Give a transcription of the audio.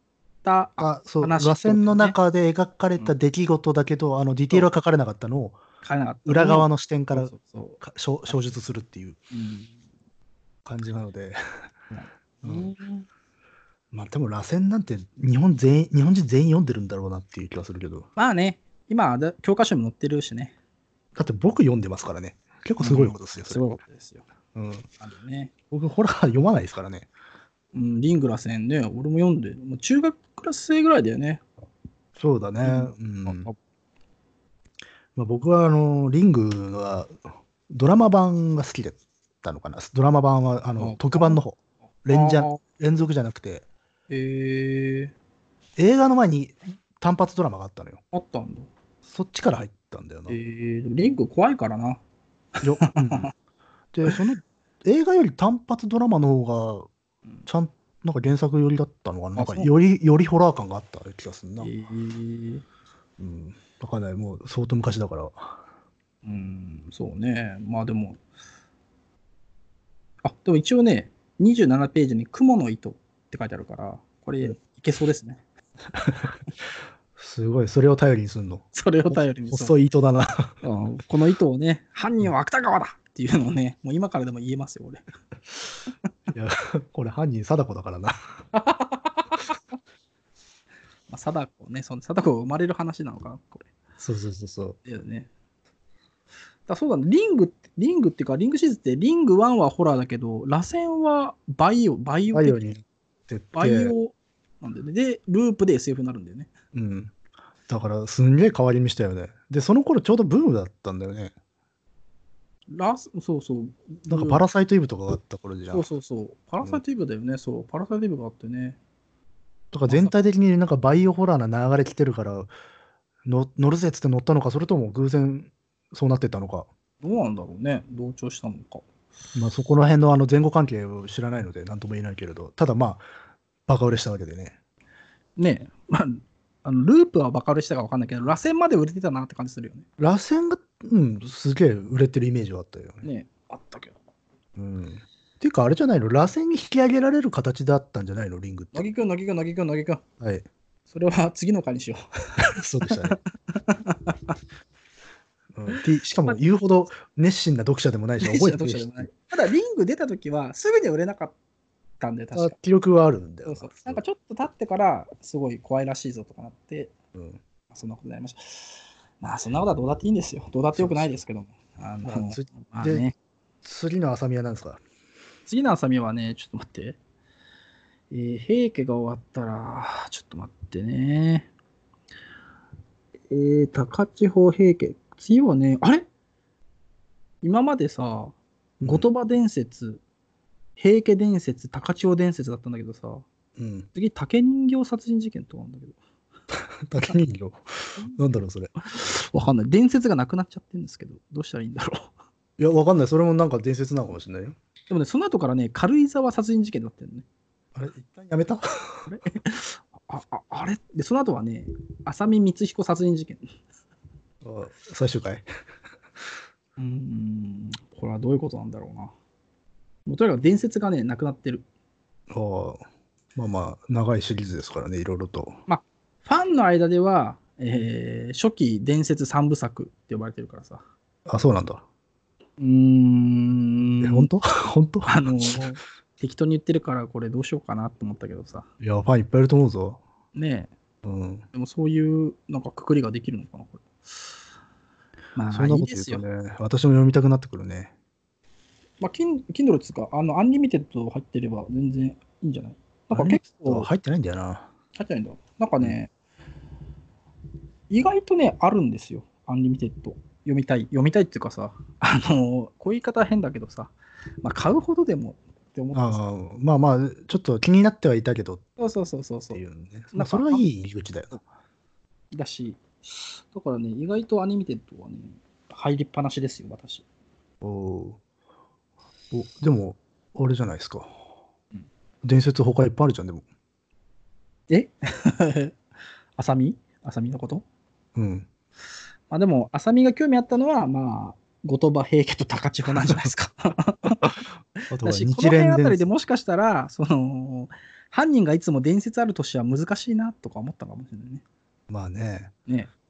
た、あ、そう、螺話と旋の中で描かれた出来事だけど、あの、ディテールは書かれなかったのを、書かれなかった裏側のの視点からそうそうか小小述するっていうそううん感じなので、 ううんんまあでも、螺旋なんて日本全員、日本人全員読んでるんだろうなっていう気はするけど、まあね、今、だ教科書にも載ってるしね、だって僕読んでますからね、結構すごいことですよ、すそれごいことですよ。うん、あのね、僕、ホラー読まないですからね。うん、リング螺旋ね、俺も読んで、もう中学クラス生ぐらいだよね。そうだね。うあんまあ、僕はあのリングはドラマ版が好きだったのかな。ドラマ版はあうのん特番の方、レンジャーあ連続じゃなくて、えー、映画の前に単発ドラマがあったのよ。あったんだ。そっちから入ったんだよな。えー、でもリング怖いからな。ようん で、その映画より単発ドラマの方が、ちゃんなんか原作寄りだったのかな。なんあかそうよりよりホラー感があった気がするな。えーうん、だからね、もう相当昔だから。うん、そうね。まあでも、あ、でも一応ね、27ページに雲の糸って書いてあるから、これいけそうですね。すごい、それを頼りにすんの。 それを頼りにそう細い糸だな。 うんこの糸をね、犯人は芥川だっていうのをね、もう今からでも言えますよ、俺。いや、これ犯人貞子だからな。まあ、貞子ね、その貞子が生まれる話なのかな、こそうそうそうそう。れ。だよね。だそうだね、リングって、リングっていうか、リングシリーズって、リング1はホラーだけど、螺旋はバイオ、バイオバ的イオに行ってってバイオなんだよね。で、ループで SF になるんだよね。うん。だから、すんげえ変わり見したよね。で、その頃ちょうどブームだったんだよね。ラス、そうそう。なんかパラサイトイブとかがあった頃じゃん。そうそうそう。パラサイトイブだよね、そう。パラサイトイブがあってね。とか全体的になんかバイオホラーな流れ来てるから、の乗るぜっつって乗ったのか、それとも偶然そうなってったのか。どうなんだろうね。同調したのか。まあ、そこら辺のあの前後関係を知らないので、なんとも言えないけれど、ただまあ、バカ売れしたわけでね。ねえ、まあ、あのループはバカ売れしたか分かんないけど、螺旋まで売れてたなって感じするよね。螺旋が、うん、すげえ売れてるイメージはあったよね。ねえ、あったけど。うん。ていうか、あれじゃないの螺旋に引き上げられる形だったんじゃないのリングって乃。木くん、乃木くん、乃木くん、乃木くん。はい。 それは 次の回にしよそう でしたね。うん、でしかも言うほど熱心な読者でもなう。いし、電覚子えのてる読者 しでもないただ、リング出た時は、すぐには売れなかったんで、確あか。記録はあるんだよそうな。そうなんかちょっと経ってから、すごい怖いらしいぞとかなって、うんそんなことになりました。まあ、そんなことはどうだっていいんですよ。どうだってよくないですけども。あのまあつまあね、次の浅見は何ですか次の浅見はね、ちょっと待って。えー平家が終わったら、ちょっと待ってね。えー、高千穂平家。次はね、あれ今までさ、後鳥羽伝説、平家伝説、高千穂伝説だったんだけどさ、うん。 次、竹人形殺人事件とかなんだけど、竹人形。なんだろう、それ。わかんない。伝説がなくなっちゃってるんですけど、どうしたらいいんだろう。いや、わかんない。それもなんか伝説なのかもしれないよ。でもね、その後からね、軽井沢殺人事件だったよね。あれ、一旦やめたあ、ああれで、その後はね、浅見光彦殺人事件。あ最終回うーん、これはどういうことなんだろうな。もうとにかく伝説がね、なくなってる。ああまあまあ、長いシリーズですからね、いろいろと。ファンの間では、えー初期伝説三部作って呼ばれてるからさ。あ、そうなんだ。うーえ、ん、 本当本当あのー適当に言ってるから、これどうしようかなと思ったけどさ。いや、ファンいっぱいいると思うぞ。ねえ、うん。でもそういう、なんかくくりができるのかな、これ。まそあ、いんなこいとで言うすとよ。ね、私も読みたくなってくるね。まあ、キン Kindle つうか、あの、アンリミテッド入ってれば全然いいんじゃないなんか結構、入入ってないんだよな。ってないんだ。なんかね、意外とね、あるんですよ。アンリミテッド。読みたい。読みたいっていうかさ、あの、こういう言い方は変だけどさ、まあ、買うほどでもって思ってさ。ああまあまあ、ちょっと気になってはいたけどっそうそうそうそうそてうい。うね。なまんあ、かそれはいい入り口だよな。だし、だからね、意外とアニメテッドはね、入りっぱなしですよ、私。おおー。お、でも、あれじゃないですかうん。伝説他いっぱいあるじゃん、でも。え アサミアサミのことうん。まあでも、アサミが興味あったのは、まあ、後鳥羽平家と高千穂なんじゃないですか。あとだはし、日この辺蓮あたりで伝もしかしたら、その、犯人がいつも伝説ある年は難しいなとか思ったかもしれないね。まあね。ね